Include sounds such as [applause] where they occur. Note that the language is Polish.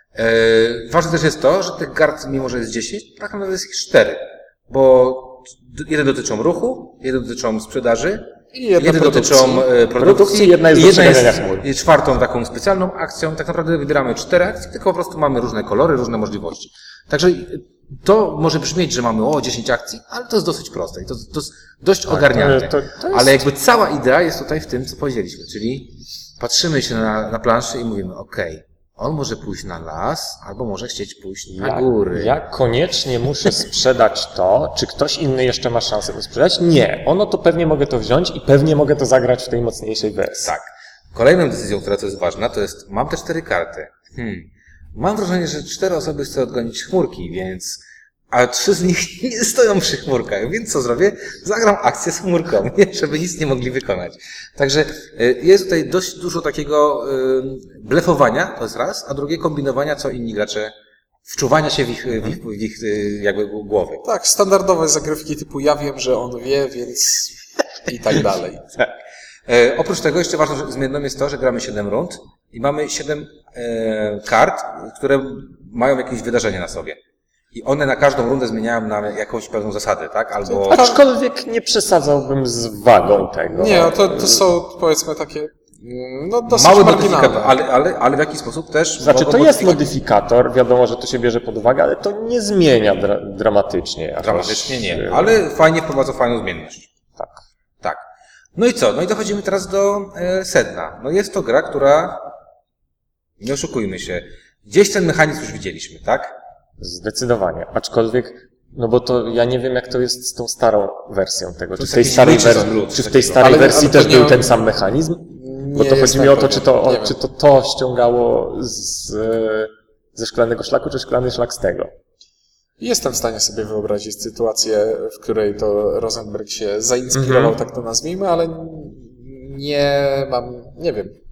E, ważne też jest to, że tych kart, mimo że jest 10, tak naprawdę jest ich 4. Bo d- jedne dotyczą ruchu, jedne dotyczą sprzedaży, I jedne jedne produkcji. dotyczą e, produkcji, Produkcji, jedna jest i do jedna jest, przegadania chmur. jest czwartą taką specjalną akcją. Tak naprawdę wybieramy cztery akcje, tylko po prostu mamy różne kolory, różne możliwości. Także e, to może brzmieć, że mamy o 10 akcji, ale to jest dosyć proste i to, to jest dość ogarniane. Tak, to- to jest- Ale jakby cała idea jest tutaj w tym, co powiedzieliśmy, czyli patrzymy się na, na planszę i mówimy, okej, on może pójść na las, albo może chcieć pójść na Ja, Tak. góry. Tak, ja koniecznie muszę sprzedać to. Czy ktoś inny jeszcze ma szansę to sprzedać? Nie. Ono to pewnie mogę to wziąć i pewnie mogę to zagrać w tej mocniejszej wersji. Tak. Kolejną decyzją, która tu jest ważna, to jest, mam te cztery karty. Hmm. Mam wrażenie, że cztery osoby chcą odgonić chmurki, więc, a trzy z nich [laughs] nie stoją przy chmurkach, więc co zrobię? Zagram akcję z chmurką, [laughs] nie? żeby nic nie mogli wykonać. Także y, jest tutaj dość dużo takiego y, blefowania, to jest raz, a drugie kombinowania, co inni gracze, wczuwania się w ich, w ich, w ich y, jakby głowy. Tak, standardowe zagrywki typu ja wiem, że on wie, więc i [laughs] tak dalej. E, oprócz tego jeszcze ważną rzecz- zmienną jest to, że gramy 7 rund i mamy 7 e, kart, które mają jakieś wydarzenie na sobie. I one na każdą rundę zmieniają nam jakąś pewną zasadę, tak? Albo Aczkolwiek nie przesadzałbym z wagą tego. Nie, no, to, to są powiedzmy takie mm, no, dosyć mały modyfikator, marginalne. ale, ale, ale w jakiś sposób też... Znaczy, bo- to bo- jest modyfikator, wiadomo, że to się bierze pod uwagę, ale to nie zmienia dra dramatycznie. jakoś, Dramatycznie nie, e, ale fajnie wprowadza fajną zmienność. Tak. Tak. No i co? No i dochodzimy teraz do e, sedna. No jest to gra, która, nie oszukujmy się, gdzieś ten mechanizm już widzieliśmy, tak? Zdecydowanie. Aczkolwiek, no bo to ja nie wiem, jak to jest z tą starą wersją tego. Czy jest w tej jakiś starej, myczy wer- zawrót, czy w tej takiego. starej Ale- wersji ale to też nie- był ten sam mechanizm? Bo Nie to chodzi jestem mi o to, tak pewien, czy to, nie wiem. czy to to ściągało z, e, ze szklanego szlaku, czy szklany szlak z tego. Jestem w stanie sobie wyobrazić sytuację, w której to Rosenberg się zainspirował, Mhm. tak to nazwijmy, ale nie mam, nie wiem.